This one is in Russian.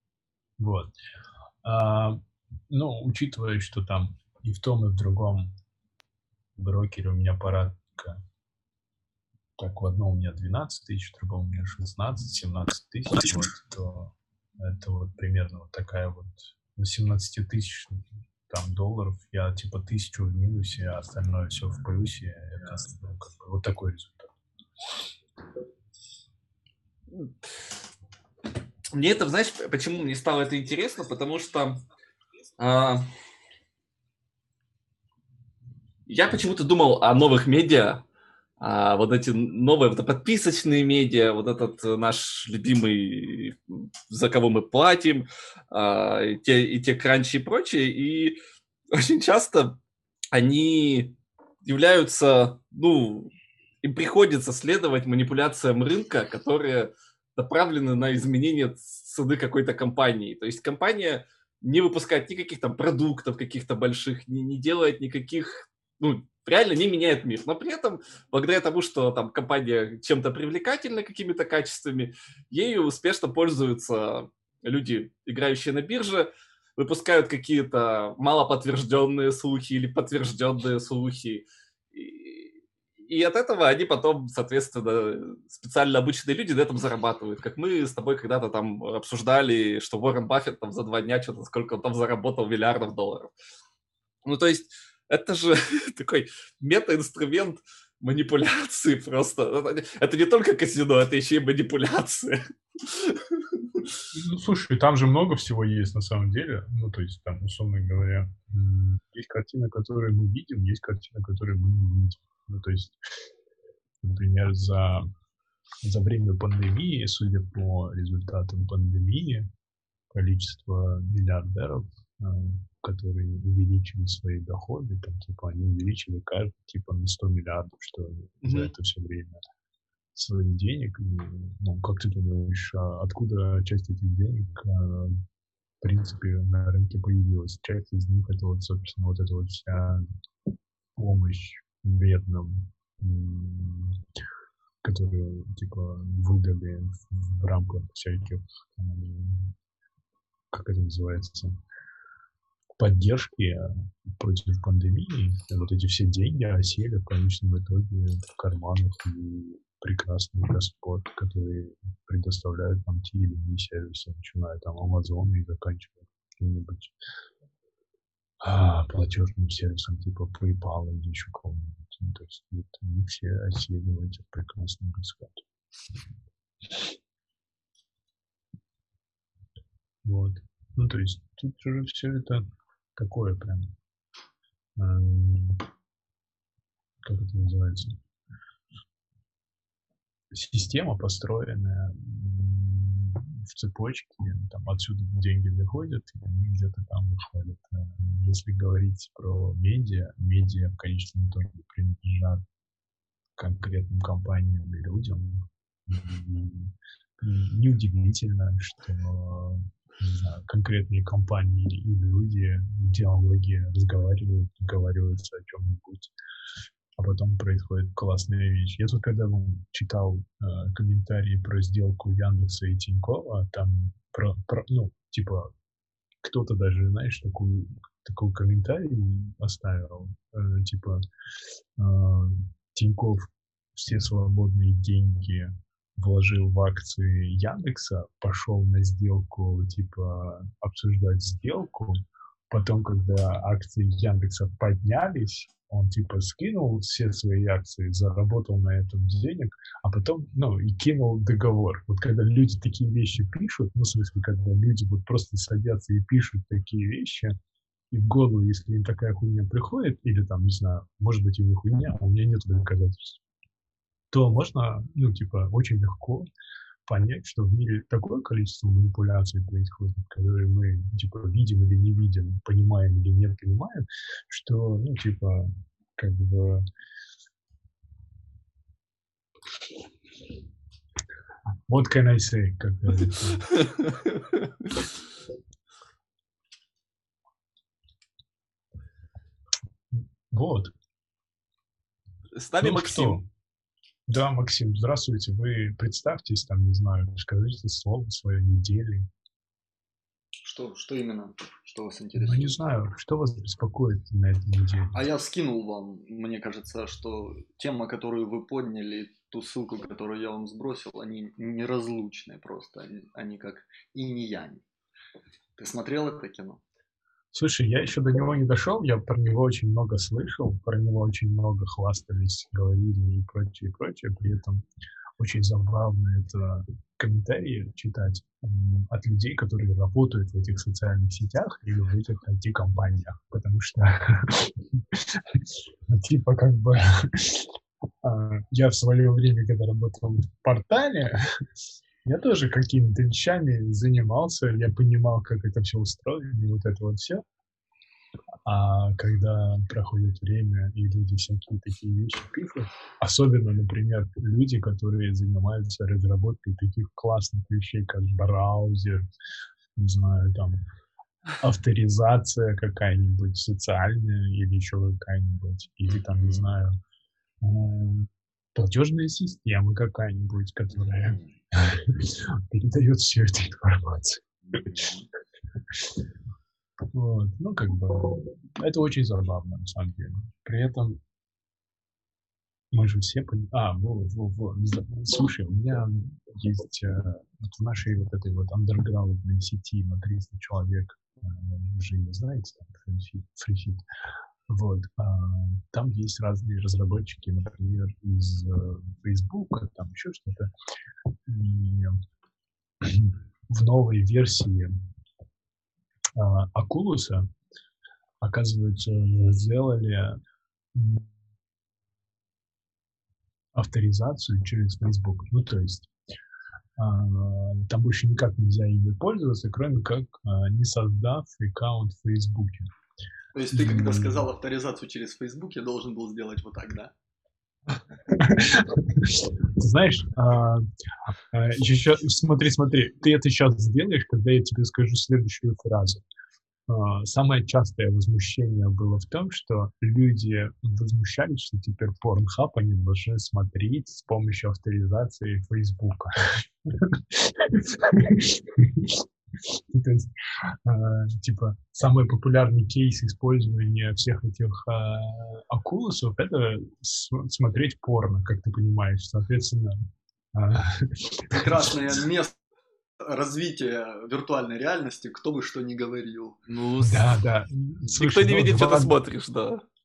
Вот. А, ну, учитывая, что там и в том, и в другом брокере у меня порядка так, в одном у меня 12 тысяч, в другом у меня 16-17 тысяч, вот, то это вот примерно вот такая вот, на 17 тысяч там долларов я типа тысячу в минусе, а остальное все в плюсе. Это ну, как бы, вот такой результат. Мне это, знаешь, почему мне стало это интересно? Потому что а, я почему-то думал о новых медиа, а вот эти новые вот подписочные медиа, вот этот наш любимый, за кого мы платим, а, и, те, и те кранчи и прочее, и очень часто они являются, ну, им приходится следовать манипуляциям рынка, которые направлены на изменение цены какой-то компании. То есть компания не выпускает никаких там продуктов каких-то больших, не, не делает никаких, ну, реально не меняет мир. Но при этом, благодаря тому, что там компания чем-то привлекательна какими-то качествами, ею успешно пользуются люди, играющие на бирже, выпускают какие-то малоподтвержденные слухи или подтвержденные слухи. И от этого они потом, соответственно, специально обычные люди на этом зарабатывают. Как мы с тобой когда-то там обсуждали, что Уоррен Баффет там за два дня что-то, сколько он там заработал миллиардов долларов. Ну, то есть это же такой мета-инструмент манипуляции просто. Это не только казино, это еще и манипуляция. Ну, слушай, там же много всего есть на самом деле. Ну, то есть, там, условно говоря, есть картина, которую мы видим, есть картина, которую мы не видим. Ну, то есть, например, за, за время пандемии, судя по результатам пандемии, количество миллиардеров Э, которые увеличили свои доходы, там, типа, они увеличили каждый, типа, на 100 миллиардов, что mm-hmm. за это все время своих денег. И, ну, как ты думаешь, а откуда часть этих денег, а, в принципе, на рынке появилась? Часть из них это вот, собственно, вот эта вот вся помощь бедным, которую, типа, выдали в, рамках всяких, как это называется, поддержки против пандемии, вот эти все деньги осели в конечном итоге в карманах и прекрасных господ, которые предоставляют нам те или иные сервисы, начиная там Амазона и заканчивая каким-нибудь а, платежным сервисом типа PayPal или еще кого-нибудь. Ну, то есть вот, они все осели в этих прекрасных господ. Вот. Ну, то есть тут уже все это такое прям, эм, как это называется, система, построенная в цепочке, там отсюда деньги заходят, и они где-то там выходят. Э, если говорить про медиа, медиа в конечном итоге принадлежат конкретным компаниям и людям. Неудивительно, что знаю, конкретные компании и люди в диалоге разговаривают, договариваются о чем-нибудь, а потом происходит классная вещь. Я тут когда ну, читал э, комментарии про сделку Яндекса и Тинькова, там про, про ну, типа, кто-то даже, знаешь, такую, такой комментарий оставил, э, типа, э, Тиньков все свободные деньги вложил в акции Яндекса, пошел на сделку, типа, обсуждать сделку. Потом, когда акции Яндекса поднялись, он, типа, скинул все свои акции, заработал на этом денег, а потом, ну, и кинул договор. Вот когда люди такие вещи пишут, ну, в смысле, когда люди вот просто садятся и пишут такие вещи, и в голову, если им такая хуйня приходит, или там, не знаю, может быть, у них хуйня, а у меня нет доказательств то можно, ну, типа, очень легко понять, что в мире такое количество манипуляций происходит, которые мы, типа, видим или не видим, понимаем или не понимаем, что, ну, типа, как бы... What can I say, как. Вот. С нами ну, Максим. Что? Да, Максим, здравствуйте. Вы представьтесь, там, не знаю, скажите слово свое недели. Что, что именно? Что вас Ну, интересует? не знаю, что вас беспокоит на этой неделе? А я скинул вам, мне кажется, что тема, которую вы подняли, ту ссылку, которую я вам сбросил, они неразлучны просто. Они, они как инь и янь. Ты смотрел это кино? Слушай, я еще до него не дошел, я про него очень много слышал, про него очень много хвастались, говорили и прочее, и прочее. При этом очень забавно это комментарии читать от людей, которые работают в этих социальных сетях или в этих IT-компаниях, потому что, типа, как бы, а, я в свое время, когда работал в портале, я тоже какими-то вещами занимался, я понимал, как это все устроено, и вот это вот все. А когда проходит время, и люди всякие такие вещи пишут, особенно, например, люди, которые занимаются разработкой таких классных вещей, как браузер, не знаю, там, авторизация какая-нибудь социальная или еще какая-нибудь, или там, не знаю, платежная система какая-нибудь, которая передает всю эту информацию. Вот. Ну, как бы, это очень забавно, на самом деле. При этом мы же все понимаем... А, во, во, во. Слушай, у меня есть э, вот в нашей вот этой вот андерграундной сети на 300 человек, э, вы же ее знаете, там, FreeFit. Вот, а, там есть разные разработчики, например, из э, Facebook, там еще что-то. В новой версии а, Oculus, оказывается, сделали авторизацию через Facebook. Ну, то есть а, там больше никак нельзя ими пользоваться, кроме как а, не создав аккаунт в Facebook. То есть ты, когда сказал авторизацию через Facebook, я должен был сделать вот так, да? Знаешь, а, а, еще, смотри, смотри, ты это сейчас сделаешь, когда я тебе скажу следующую фразу. А, Самое частое возмущение было в том, что люди возмущались, что теперь Pornhub они должны смотреть с помощью авторизации Фейсбука. То есть, а, типа, самый популярный кейс использования всех этих а, акулусов — это смотреть порно, как ты понимаешь. Соответственно, а, Прекрасное место развития виртуальной реальности, кто бы что ни говорил. Ну, да, да. никто Слушай, не ну, видит, что ты смотришь, да.